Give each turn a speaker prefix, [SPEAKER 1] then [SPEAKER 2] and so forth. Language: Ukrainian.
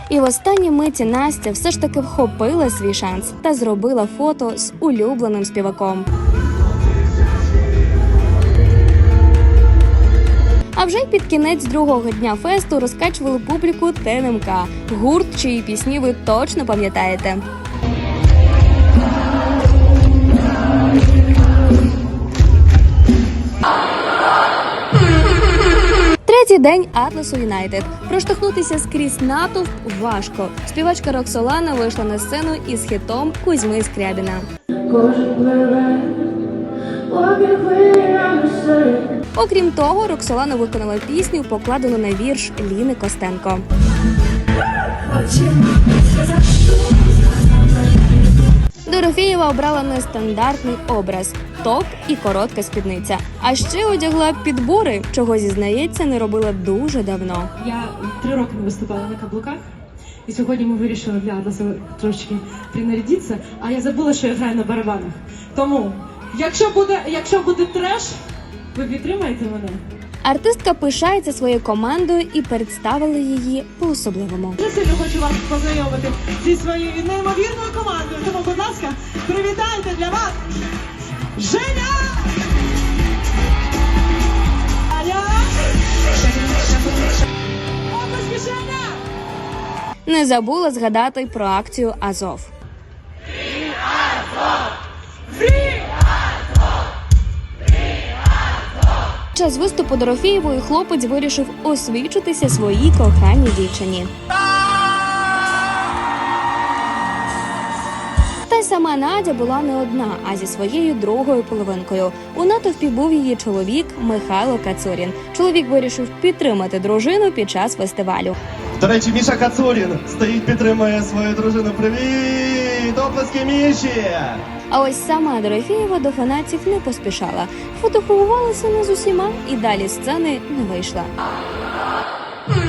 [SPEAKER 1] І в останній миті Настя все ж таки вхопила свій шанс та зробила фото з улюбленим співаком. А вже під кінець другого дня фесту розкачували публіку ТНМК, гурт, чиї пісні ви точно пам'ятаєте. Третій день Атласу Юнайтед. Проштовхнутися скрізь натовп важко. Співачка Роксолана вийшла на сцену із хітом Кузьми Скрябіна. Окрім того, Роксолана виконала пісню, покладену на вірш Ліни Костенко. Дорофєєва обрала нестандартний образ топ і коротка спідниця. А ще одягла підбори, чого зізнається, не робила дуже давно.
[SPEAKER 2] Я три роки не виступала на каблуках, і сьогодні ми вирішили для Атласа трошки принарядитися, а я забула, що я граю на барабанах. Тому, якщо буде, якщо буде треш, ви підтримаєте мене.
[SPEAKER 1] Артистка пишається своєю командою і представила її по-особливому.
[SPEAKER 2] Дуже сильно хочу вас познайомити зі своєю неймовірною командою. Тому, будь ласка, привітайте для вас Женя!
[SPEAKER 1] Не забула згадати й про акцію Азов. Час виступу Дорофєєвої хлопець вирішив освічитися своїй коханій дівчині. Та й сама Надя була не одна, а зі своєю другою половинкою. У натовпі був її чоловік Михайло Кацурін. Чоловік вирішив підтримати дружину під час фестивалю.
[SPEAKER 3] До речі, Міша Кацурін стоїть, підтримує свою дружину. Привіт! Оплески Міші!
[SPEAKER 1] А ось сама Дорофєєва до фанатів не поспішала. Фотографувалася не з усіма і далі сцени не вийшла.